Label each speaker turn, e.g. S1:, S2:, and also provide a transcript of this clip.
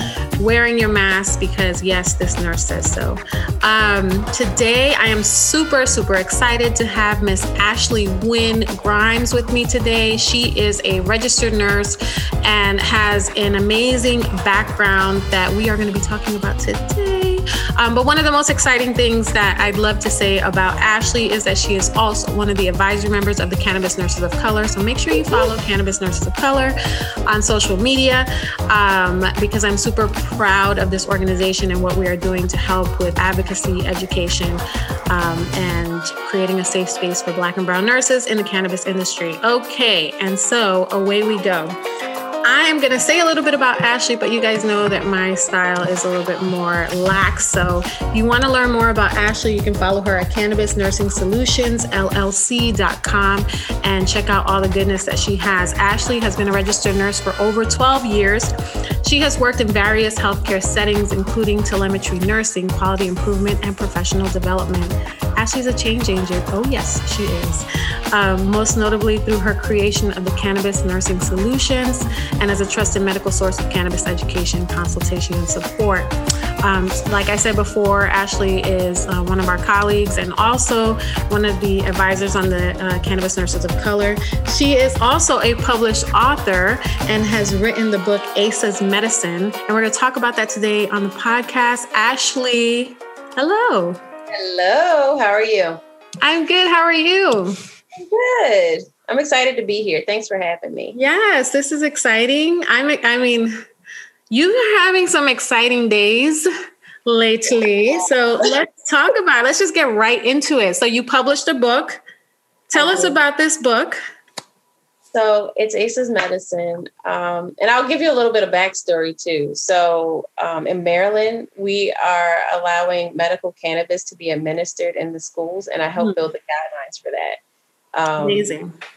S1: wearing your mask because, yes, this nurse says so. Um, today, I am super, super excited to have Miss Ashley Wynn Grimes with me today. She is a registered nurse and has an amazing background that we are going to be talking about today. Um, but one of the most exciting things that I'd love to say about Ashley is that she is also one of the advisory members of the Cannabis Nurses of Color. So make sure you follow Cannabis Nurses of Color on social media um, because I'm super proud of this organization and what we are doing to help with advocacy, education, um, and creating a safe space for Black and Brown nurses in the cannabis industry. Okay, and so away we go. I am going to say a little bit about Ashley, but you guys know that my style is a little bit more lax. So, if you want to learn more about Ashley, you can follow her at Cannabis Nursing Solutions, LLC.com, and check out all the goodness that she has. Ashley has been a registered nurse for over 12 years. She has worked in various healthcare settings, including telemetry nursing, quality improvement, and professional development. Ashley's a change agent. Oh, yes, she is. Um, most notably through her creation of the Cannabis Nursing Solutions and as a trusted medical source of cannabis education, consultation, and support. Um, like I said before, Ashley is uh, one of our colleagues and also one of the advisors on the uh, Cannabis Nurses of Color. She is also a published author and has written the book Asa's Medicine. And we're going to talk about that today on the podcast. Ashley, hello.
S2: Hello, how are you?
S1: I'm good. How are you?
S2: Good. I'm excited to be here. Thanks for having me.
S1: Yes, this is exciting. I'm I mean, you're having some exciting days lately. So let's talk about it. Let's just get right into it. So you published a book. Tell us mm-hmm. about this book.
S2: So it's Asa's Medicine. Um, and I'll give you a little bit of backstory too. So um, in Maryland, we are allowing medical cannabis to be administered in the schools, and I helped mm-hmm. build the guidelines for that.
S1: Um, Amazing.